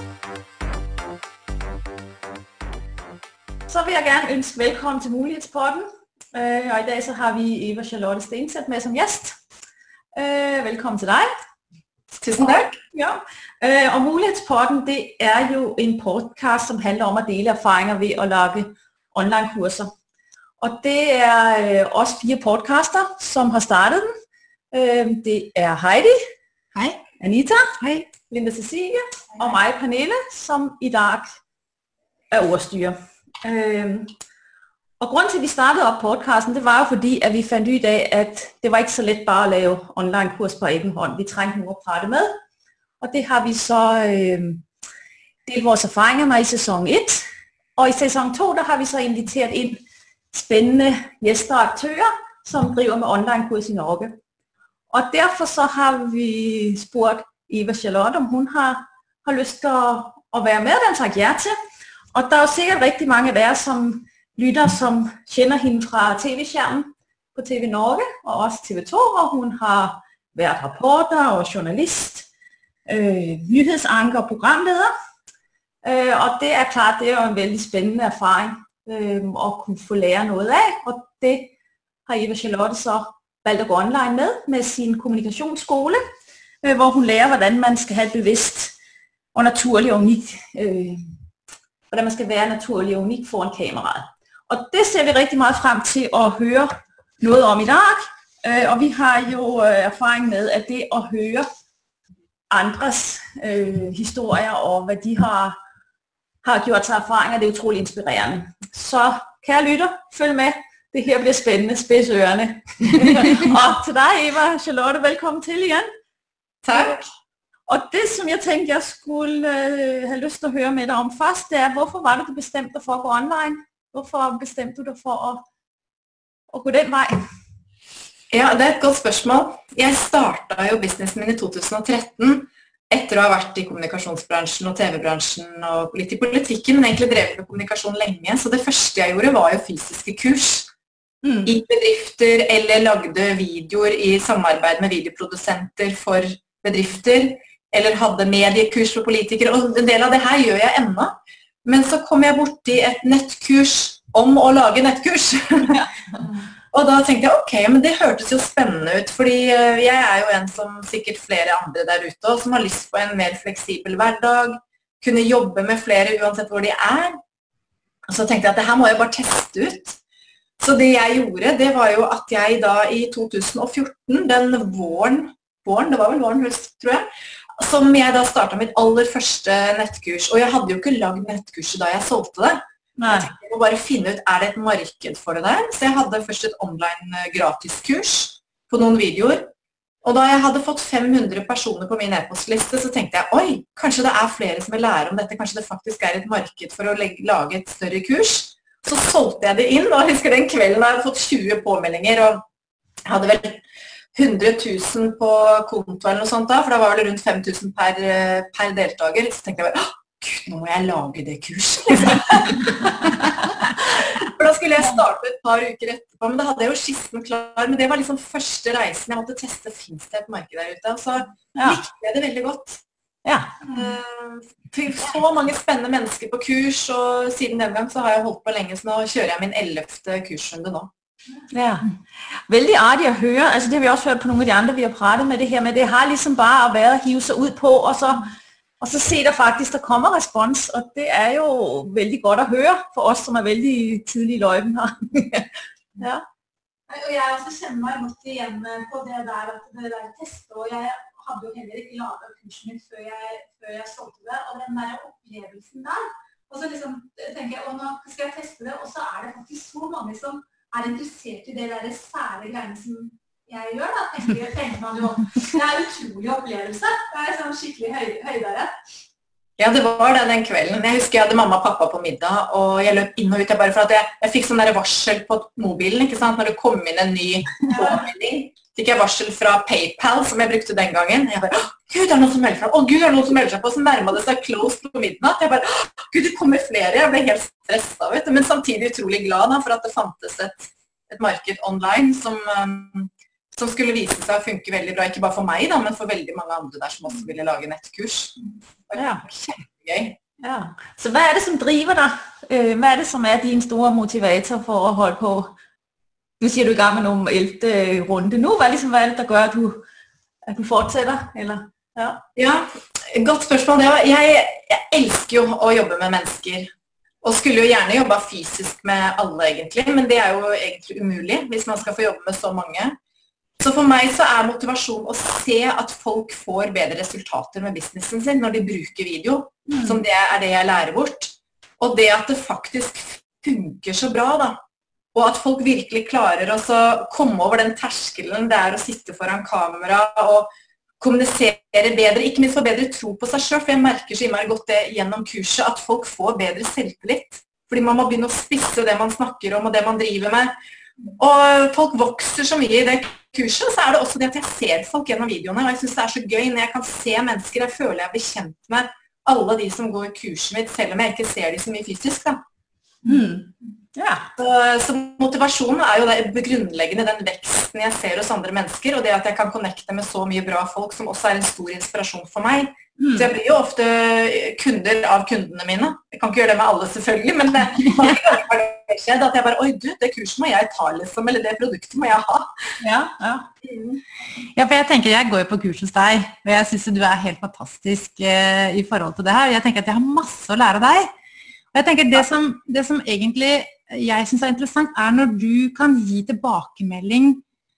jeg gerne ønske velkommen til Mulighedspodden. Øh, og i dag så har vi Eva Charlotte Stenseth med som gjest. Øh, velkommen til deg. Tusen takk. Ja. Øh, og Mulighetspotten det er jo en podcast, som handler om at dele erfaringer ved at lage online-kurser. Og det er øh, os fire podcaster, som har startet den. Øh, det er Heidi, Hej. Anita, Hej. Linda Cecilie og mig, Pernille, som i dag er ordstyre. Øh, og grunden til, at vi startede op podcasten, det var jo fordi, at vi fandt ud af, at det var ikke så let bare at lave online kurs på egen hånd. Vi trængte nogen at prate med, og det har vi så øh, delt vores erfaringer med i sæson 1. Og i sæson 2, der har vi så inviteret ind spændende gjester og aktører, som driver med online kurs i Norge. Og derfor så har vi spurgt Eva Charlotte, om hun har, har lyst til å, å, være med, den takk ja til. Og der er sikkert riktig mange av dere som lytter, som kjenner hende fra TV-skjermen på TV Norge og også TV2, hvor hun har vært rapporter og journalist, øh, nyhedsanker og programleder. Øh, og det er klart, det er jo en veldig spennende erfaring øh, at kunne få lære noget af, og det har Eva Charlotte så valgt at gå online med, med sin kommunikationsskole, øh, hvor hun lærer, hvordan man skal have et bevidst og naturlig og unikt, øh, hvordan man skal være naturlig og unik foran kameraet. Og det ser vi rigtig meget frem til at høre noget om i dag, øh, og vi har jo øh, erfaring med, at det at høre andres øh, historier og hvad de har, har gjort sig erfaringer, det er utrolig inspirerende. Så kære lytter, følg med. Det her bliver spændende. Spids ørerne. og til dig, Eva Charlotte, velkommen til igen. Takk. Og det, som jeg tænkte, jeg skulle øh, have lyst til at høre med dig om først, det er, hvorfor var det, du bestemte dig for at gå online? Hvorfor bestemte du dig for at, at gå den vej? Ja, det er et godt spørsmål. Jeg starta jo businessen min i 2013 etter å ha vært i kommunikasjonsbransjen og TV-bransjen og litt i politikken, men egentlig drevet med kommunikasjon lenge. Så det første jeg gjorde, var jo fysiske kurs Mm. i bedrifter eller lagde videoer i samarbeid med videoprodusenter for bedrifter, eller hadde mediekurs for politikere, og en del av det her gjør jeg ennå. Men så kom jeg borti et nettkurs om å lage nettkurs. og da tenkte jeg ok, men det hørtes jo spennende ut, fordi eh, jeg er jo en som sikkert flere andre der ute, også, som har lyst på en mer fleksibel hverdag, kunne jobbe med flere uansett hvor de er. Og så tenkte jeg at det her må jeg bare teste ut. Så det jeg gjorde, det var jo at jeg da i 2014, den våren, våren det var vel våren, høst, tror jeg, som jeg da starta mitt aller første nettkurs. Og jeg hadde jo ikke lagd nettkurset da jeg solgte det. Nej. Jeg må bare finne ut, er det et marked for det der? Så jeg hadde først et online eh, gratiskurs på noen videoer. Og da jeg hadde fått 500 personer på min e-postliste, så tenkte jeg, oi, kanskje det er flere som vil lære om dette, kanskje det faktisk er et marked for å lage et større kurs. Så solgte jeg det inn, og jeg husker den kvelden da jeg hadde fått 20 påmeldinger, og jeg hadde vel 100 000 på konto eller noe sånt da, for da var det rundt 5000 per, eh, per deltaker. Så tenkte jeg bare, «Åh, gud, nå må jeg lage det kurset, liksom. For da skulle jeg starte et par uker etterpå, men da hadde jeg jo skissen klar. Men det var liksom første reisen jeg måtte teste, fins det et marked der ute? Og så Ja. likte jeg det veldig godt. Ja. Eh, så mange spennende mennesker på kurs, og siden den gang så har jeg holdt på lenge, så nå kjører jeg min 11. kursrunde nå. Ja, Veldig artig å høre. Altså det har vi også hørt på noen av de andre, vi har pratet med det her med. Det har liksom bare vært å hive seg ut på, og så, og så se der faktisk, der kommer respons. Og det er jo veldig godt å høre for oss som er veldig tidlig i løypen her. ja. Og jeg også kjenner meg godt igjen på det der at det der testet, og jeg hadde jo heller ikke laget kursen mitt før jeg, før jeg solgte det, og den der opplevelsen der, og så liksom tenker jeg, og nå skal jeg teste det, og så er det faktisk så mange som er interessert i det der sære greiene som jeg gjør da, tenker, tenker man jo. Det er en utrolig opplevelse, det er sånn skikkelig høy, høydere. Ja, det var det den kvelden. Jeg husker jeg hadde mamma og pappa på middag, og jeg løp inn og ut. Jeg bare for at jeg, jeg fikk sånn der varsel på mobilen, ikke sant? Når det kom inn en ny påmelding. Fikk jeg varsel fra PayPal, som jeg brukte den gangen. Jeg bare, «Åh, Gud, det er noen som melder seg. Å, Gud, det er noen som melder seg på. Så nærma det seg close på midnatt. Jeg bare, «Åh, Gud, det kommer flere. Jeg ble helt stresset, vet du. Men samtidig utrolig glad da, for at det fantes et et marked online som, um, som skulle vise seg å funke veldig bra, ikke bare for meg, da, men for veldig mange andre der som også ville lage nettkurs. Det var kjempegøy. Ja. Så hva er det, som driver deg? Hva er det, som er din store motivator for å holde på? Du sier du er i gang med noen ellevte runde nå. Hva, ligesom, hvad er det, som gør, at du, at du fortsetter? Eller? Ja. Ja, godt spørsmål. Jeg, jeg elsker jo å jobbe med mennesker. Og skulle jo gjerne jobba fysisk med alle, egentlig, men det er jo egentlig umulig hvis man skal få jobbe med så mange. Så for meg så er motivasjon å se at folk får bedre resultater med businessen sin når de bruker video, som det er det jeg lærer bort. Og det at det faktisk funker så bra, da. Og at folk virkelig klarer å komme over den terskelen det er å sitte foran kamera og kommunisere bedre, ikke minst få bedre tro på seg sjøl. For jeg merker så innmari godt det gjennom kurset at folk får bedre selvtillit. Fordi man må begynne å spisse det man snakker om og det man driver med. Og folk vokser så mye i det kurset. Så er det også det at jeg ser folk gjennom videoene. Og jeg syns det er så gøy når jeg kan se mennesker. Jeg føler jeg blir kjent med alle de som går kurset mitt, selv om jeg ikke ser de så mye fysisk. da. Hmm. Ja. Så, så motivasjonen er jo det grunnleggende den veksten jeg ser hos andre mennesker, og det at jeg kan connecte med så mye bra folk som også er en stor inspirasjon for meg. Mm. Så jeg blir jo ofte kunder av kundene mine. Jeg kan ikke gjøre det med alle, selvfølgelig, men det, har det skjedd at jeg bare Oi, du, det kurset må jeg ta, liksom. Eller det produktet må jeg ha. Ja, ja. Ja, for jeg tenker jeg går jo på kurs hos deg, og jeg syns du er helt fantastisk eh, i forhold til det her. Jeg tenker at jeg har masse å lære av deg. Og jeg tenker det som, det som egentlig jeg syns er interessant, er når du kan gi tilbakemelding